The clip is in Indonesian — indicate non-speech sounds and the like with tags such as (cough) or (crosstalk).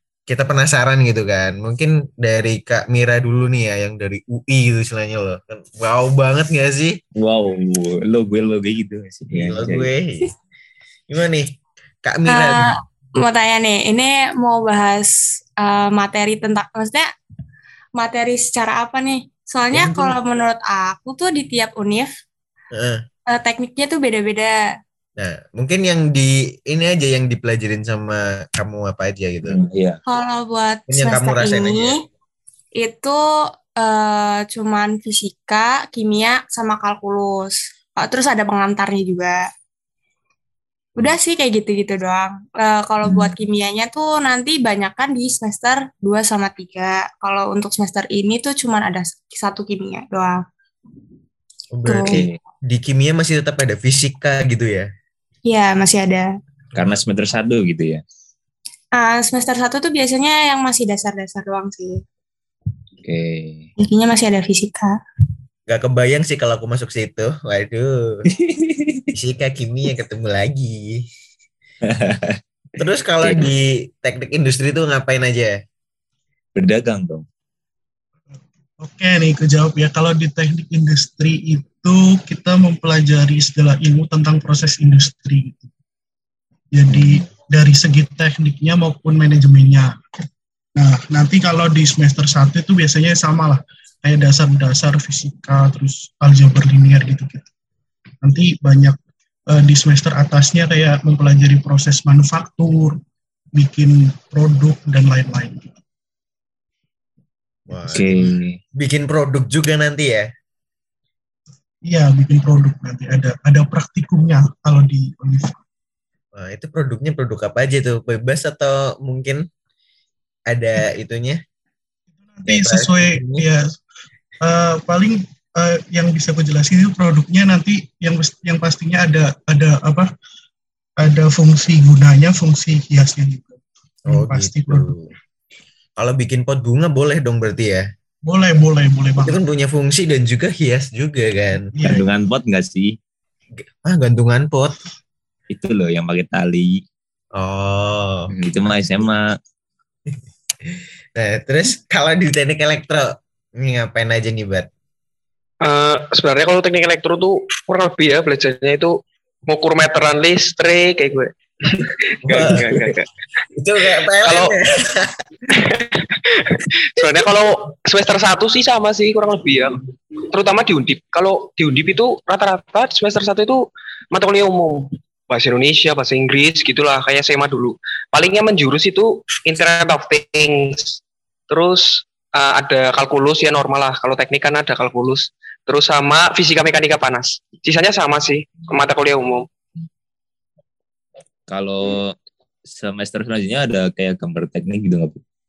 kita penasaran gitu kan. Mungkin dari Kak Mira dulu nih ya yang dari UI gitu istilahnya loh. Kan Wow banget gak sih? Wow, lo gue lo gue gitu sih. Gila gue. Gimana nih? Kak Mira. Eh, mau tanya nih, ini mau bahas eh, materi tentang, maksudnya materi secara apa nih? Soalnya kalau menurut aku tuh di tiap univ, Heeh. eh, tekniknya tuh beda-beda. Nah, mungkin yang di ini aja yang dipelajarin sama kamu apa aja gitu. Hmm, Iya. Kalau buat Ini yang kamu semester rasain ini, aja. itu eh, cuman fisika, kimia, sama kalkulus. Oh, terus ada pengantarnya juga. Udah sih kayak gitu-gitu doang. Eh, kalau Hmm. buat kimianya tuh nanti banyak kan di semester 2 sama 3. Kalau untuk semester ini tuh cuman ada satu kimia doang. Oh, Berarti Oke. di kimia masih tetap ada fisika gitu ya? Iya, masih ada. Karena semester satu gitu ya. Ah, semester 1 tuh biasanya yang masih dasar-dasar doang sih. Oke. Intinya masih ada fisika. Gak kebayang sih kalau aku masuk situ. Waduh. (laughs) Fisika kimia ketemu lagi. (laughs) Terus kalau Oke. di teknik industri itu ngapain aja? Berdagang dong. Oke nih, kejawab ya. Kalau di teknik industri itu kita mempelajari segala ilmu tentang proses industri. Jadi dari segi tekniknya maupun manajemennya. Nah, nanti kalau di semester 1 itu biasanya sama lah. Kayak dasar-dasar fisika, terus aljabar linear gitu-gitu. Nanti banyak eh, di semester atasnya kayak mempelajari proses manufaktur, bikin produk, dan lain-lain. Wah, Oke. Bikin produk juga nanti ya? Iya, bikin produk nanti ada ada praktikumnya kalau di univ. Wah, itu produknya produk apa aja tuh? Bebas atau mungkin ada itunya? Nanti sesuai ya eh, paling eh, yang bisa aku jelasin itu produknya nanti yang yang pastinya ada ada apa? Ada fungsi gunanya, fungsi hiasnya juga. Oh pasti gitu. produk. Kalau bikin pot bunga boleh dong berarti ya? Boleh, boleh, boleh Itu banget. kan punya fungsi dan juga hias juga kan? Iya, Kandungan pot nggak sih? Ah gantungan pot. Itu loh yang pakai tali. Oh, itu mah SMA. (laughs) Nah, terus kalau di teknik elektro, ini ngapain aja nih, Bat? Eh, sebenarnya kalau teknik elektro tuh kurang lebih ya belajarnya itu ngukur meteran listrik kayak gue. Itu kayak PLN Kalau- (laughs) ya? Sebenarnya kalau semester 1 sih sama sih kurang lebih ya. Terutama di Undip. Kalau di Undip itu rata-rata semester 1 itu mata kuliah umum. Bahasa Indonesia, bahasa Inggris gitulah kayak SMA dulu. Palingnya menjurus itu Internet of Things. Terus uh, ada kalkulus ya normal lah. Kalau teknik kan ada kalkulus. Terus sama fisika mekanika panas. Sisanya sama sih mata kuliah umum. Kalau semester selanjutnya ada kayak gambar teknik gitu nggak Bu?